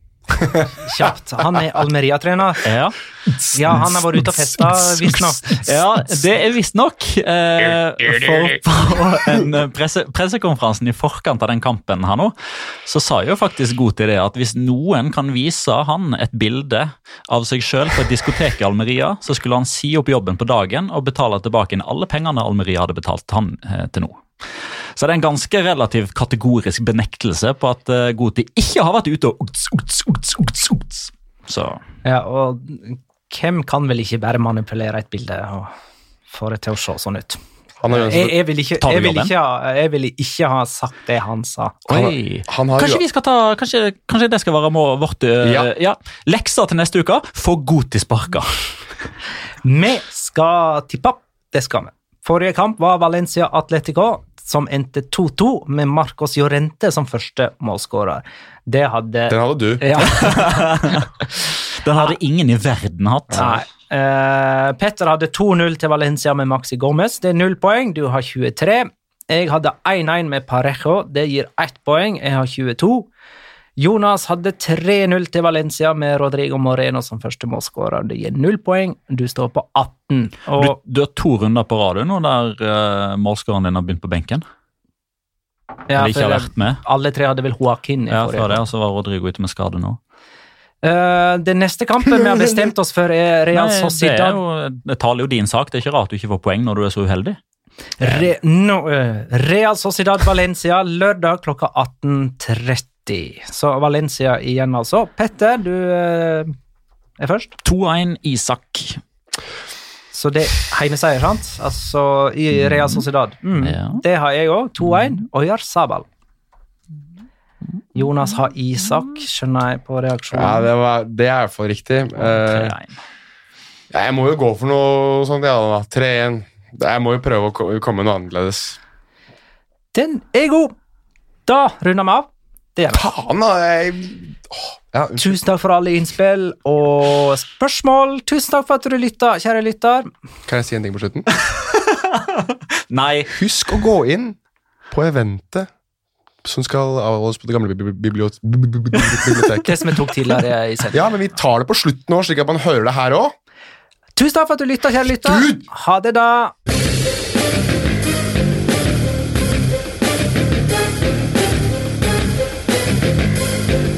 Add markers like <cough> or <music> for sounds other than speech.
Kjapt. Han er Almeria-trener. Ja. Ja, han har vært ute og festa, visstnok. ja, det er visstnok. Eh, for på en presse, pressekonferansen i forkant av den kampen her nå, så sa jo faktisk Goti det at hvis noen kan vise han et bilde av seg sjøl på et diskotek i Almeria, så skulle han si opp jobben på dagen og betale tilbake alle pengene Almeria hadde betalt han eh, til nå. Så det er en ganske relativt kategorisk benektelse på at uh, Goti ikke har vært ute og uts, uts, uts, uts, uts. Så Ja, og hvem kan vel ikke bare manipulere et bilde og få det til å se sånn ut? Jeg, jeg, vil, ikke, jeg, vil, ikke jeg vil ikke ha sagt det han sa. Oi. han har kanskje vi skal ta, kanskje, kanskje det skal være må, vårt uh, Ja. ja. Lekser til neste uke. Få Goti sparka. <laughs> Vi skal tippe. Det skal vi. Forrige kamp var Valencia Atletico, som endte 2-2 med Marcos Llorente som første målskårer. Det hadde Den hadde du. ja. <laughs> Den hadde ingen i verden hatt. Nei. Uh, Petter hadde 2-0 til Valencia med Maxi Gomez. Det er null poeng. Du har 23. Jeg hadde 1-1 med Parejo. Det gir ett poeng. Jeg har 22. Jonas hadde 3-0 til Valencia med Rodrigo Moreno som første målskårer. Det gir null poeng. Du står på 18. Du, Og du har to runder på rad nå der uh, målskåreren din har begynt på benken. ja, Eller ikke har vært med. alle tre hadde vel Joaquin i Ja, fra det, og så var Rodrigo ute med skade nå. Uh, den neste kampen vi har bestemt oss for, er Real Sociedad. det, jo, det taler jo din sak. Det er ikke rart du ikke får poeng når du er så uheldig. Re, no, uh, Real Sociedad Valencia lørdag klokka 18.30. Så Valencia igjen, altså. Petter, du eh, er først. 2-1 Isak. Så det er heimeseier, sant? Altså i Real Sociedad. Mm. Ja. Det har jeg òg. 2-1. Oyar Sabal. Jonas har Isak, skjønner jeg på reaksjonen. Ja, det, var, det er i hvert fall riktig. Eh, 3-1. ja, jeg må jo gå for noe sånt, ja, da. 3-1. Jeg må jo prøve å komme noe annerledes. Den er god! Da runder vi av. Det gjør vi. Faen, da! Jeg... Ja. Tusen takk for alle innspill og spørsmål. Tusen takk for at du lytta, kjære lytter. Kan jeg si en ting på slutten? <laughs> Nei, Husk å gå inn på eventet som skal avholdes på det gamle bibli- bibliot- bib- bib- bib- biblioteket. Det som vi tok tidligere i sendingen. Ja, men vi tar det på slutten nå, slik at man hører det her òg. Tusen takk for at du lytta, kjære lytter. Ha det, da.